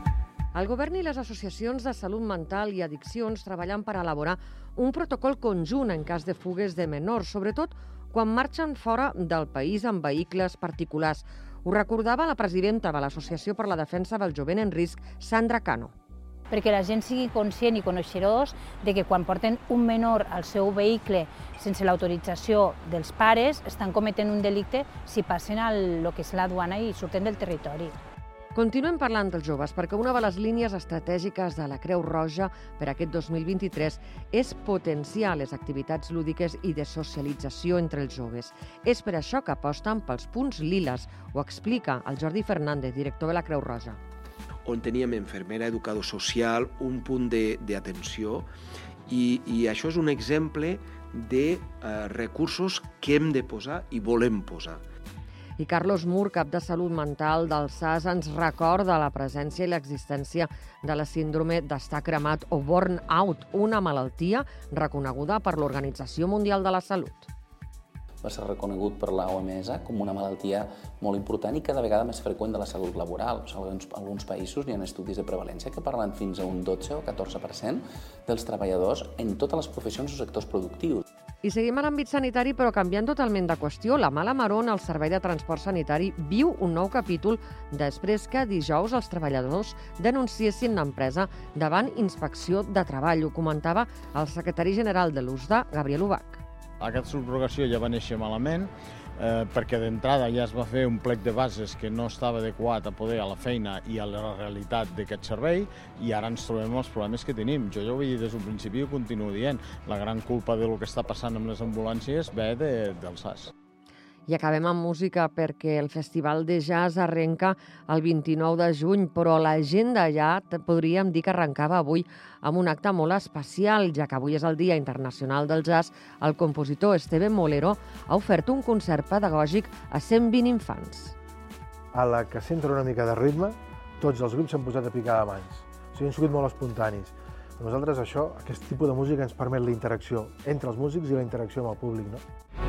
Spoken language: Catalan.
El govern i les associacions de salut mental i addiccions treballen per elaborar un protocol conjunt en cas de fugues de menors, sobretot quan marxen fora del país amb vehicles particulars. Ho recordava la presidenta de l'Associació per la Defensa del Jovent en Risc, Sandra Cano perquè la gent sigui conscient i coneixerós de que quan porten un menor al seu vehicle sense l'autorització dels pares estan cometent un delicte si passen al lo que és la duana i surten del territori. Continuem parlant dels joves perquè una de les línies estratègiques de la Creu Roja per aquest 2023 és potenciar les activitats lúdiques i de socialització entre els joves. És per això que aposten pels punts liles, ho explica el Jordi Fernández, director de la Creu Roja on teníem infermera, educador social, un punt d'atenció, i, i això és un exemple de eh, recursos que hem de posar i volem posar. I Carlos Mur, cap de Salut Mental del SAS, ens recorda la presència i l'existència de la síndrome d'estar cremat o burn-out, una malaltia reconeguda per l'Organització Mundial de la Salut va ser reconegut per la OMS com una malaltia molt important i cada vegada més freqüent de la salut laboral. O sigui, en alguns països hi ha estudis de prevalència que parlen fins a un 12 o 14% dels treballadors en totes les professions o sectors productius. I seguim a l'àmbit sanitari, però canviant totalment de qüestió. La Mala Marona, el Servei de Transport Sanitari, viu un nou capítol després que dijous els treballadors denunciessin l'empresa davant inspecció de treball. Ho comentava el secretari general de l'USDA, Gabriel Ubach. Aquesta subrogació ja va néixer malament, eh, perquè d'entrada ja es va fer un plec de bases que no estava adequat a poder a la feina i a la realitat d'aquest servei i ara ens trobem els problemes que tenim. Jo ja ho vaig dir des d'un principi i ho continuo dient. La gran culpa de lo que està passant amb les ambulàncies ve de, del SAS. I acabem amb música perquè el Festival de Jazz arrenca el 29 de juny, però l'agenda ja podríem dir que arrencava avui amb un acte molt especial, ja que avui és el Dia Internacional del Jazz. El compositor Esteve Molero ha ofert un concert pedagògic a 120 infants. A la que s'entra una mica de ritme, tots els grups s'han posat a picar de mans. O sigui, han sigut molt espontanis. A nosaltres això, aquest tipus de música ens permet la interacció entre els músics i la interacció amb el públic. No?